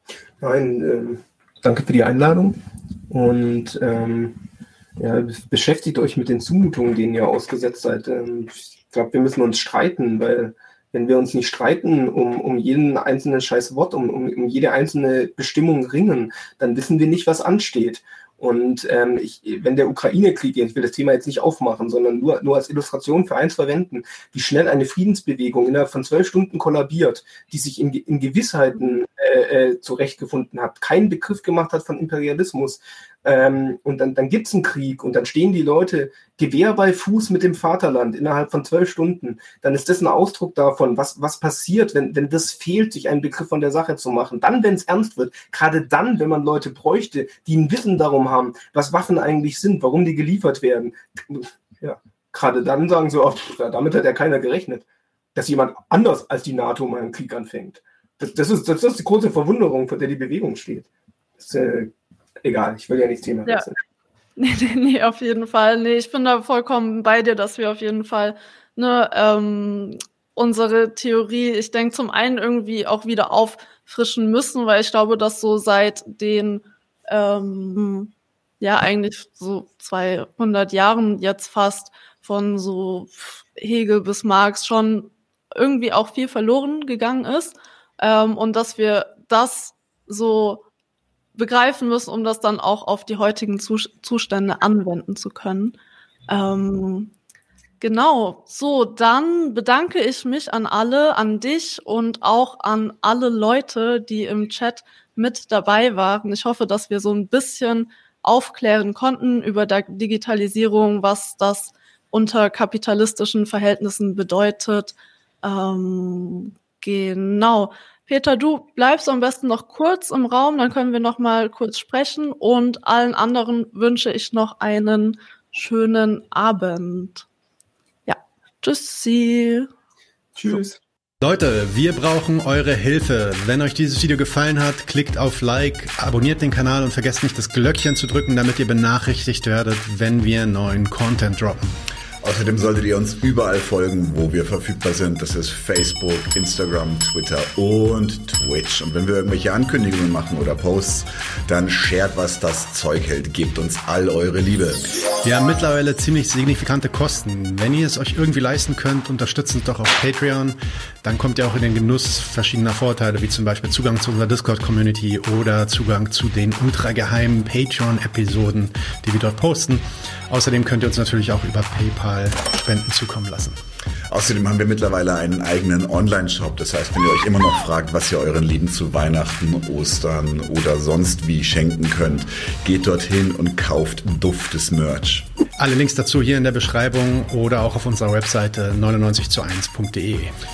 Nein, äh, danke für die Einladung und ähm, ja, beschäftigt euch mit den Zumutungen, denen ihr ausgesetzt seid. Ähm, ich glaube, wir müssen uns streiten, weil wenn wir uns nicht streiten um, um jeden einzelnen scheiß Wort, um, um, um jede einzelne Bestimmung ringen, dann wissen wir nicht, was ansteht. Und ähm, ich, wenn der Ukraine-Krieg, ich will das Thema jetzt nicht aufmachen, sondern nur, nur als Illustration für eins verwenden, wie schnell eine Friedensbewegung innerhalb von zwölf Stunden kollabiert, die sich in, in Gewissheiten äh, äh, zurechtgefunden hat, keinen Begriff gemacht hat von Imperialismus, ähm, und dann, dann gibt es einen Krieg und dann stehen die Leute Gewehr bei Fuß mit dem Vaterland innerhalb von zwölf Stunden. Dann ist das ein Ausdruck davon, was, was passiert, wenn, wenn das fehlt, sich einen Begriff von der Sache zu machen. Dann, wenn es ernst wird, gerade dann, wenn man Leute bräuchte, die ein Wissen darum haben, was Waffen eigentlich sind, warum die geliefert werden. Ja, gerade dann sagen sie, oh, damit hat ja keiner gerechnet, dass jemand anders als die NATO mal einen Krieg anfängt. Das, das, ist, das ist die große Verwunderung, vor der die Bewegung steht. Das, äh, egal, ich will ja nichts Thema ja. Nee, nee, nee, auf jeden Fall. Nee, ich bin da vollkommen bei dir, dass wir auf jeden Fall ne, ähm, unsere Theorie, ich denke, zum einen irgendwie auch wieder auffrischen müssen, weil ich glaube, dass so seit den ähm, ja eigentlich so 200 Jahren jetzt fast von so Hegel bis Marx schon irgendwie auch viel verloren gegangen ist ähm, und dass wir das so begreifen müssen, um das dann auch auf die heutigen Zustände anwenden zu können. Ähm, genau, so, dann bedanke ich mich an alle, an dich und auch an alle Leute, die im Chat mit dabei waren. Ich hoffe, dass wir so ein bisschen aufklären konnten über Digitalisierung, was das unter kapitalistischen Verhältnissen bedeutet. Ähm, genau. Peter, du bleibst am besten noch kurz im Raum, dann können wir noch mal kurz sprechen und allen anderen wünsche ich noch einen schönen Abend. Ja, tschüssi. Tschüss. Leute, wir brauchen eure Hilfe. Wenn euch dieses Video gefallen hat, klickt auf Like, abonniert den Kanal und vergesst nicht das Glöckchen zu drücken, damit ihr benachrichtigt werdet, wenn wir neuen Content droppen. Außerdem solltet ihr uns überall folgen, wo wir verfügbar sind. Das ist Facebook, Instagram, Twitter und Twitch. Und wenn wir irgendwelche Ankündigungen machen oder Posts, dann shared, was das Zeug hält. Gebt uns all eure Liebe. Wir haben mittlerweile ziemlich signifikante Kosten. Wenn ihr es euch irgendwie leisten könnt, unterstützt uns doch auf Patreon. Dann kommt ihr auch in den Genuss verschiedener Vorteile, wie zum Beispiel Zugang zu unserer Discord-Community oder Zugang zu den ultrageheimen Patreon-Episoden, die wir dort posten. Außerdem könnt ihr uns natürlich auch über PayPal Spenden zukommen lassen. Außerdem haben wir mittlerweile einen eigenen Online-Shop. Das heißt, wenn ihr euch immer noch fragt, was ihr euren Lieben zu Weihnachten, Ostern oder sonst wie schenken könnt, geht dorthin und kauft duftes Merch. Alle Links dazu hier in der Beschreibung oder auch auf unserer Webseite 99 zu 1.de.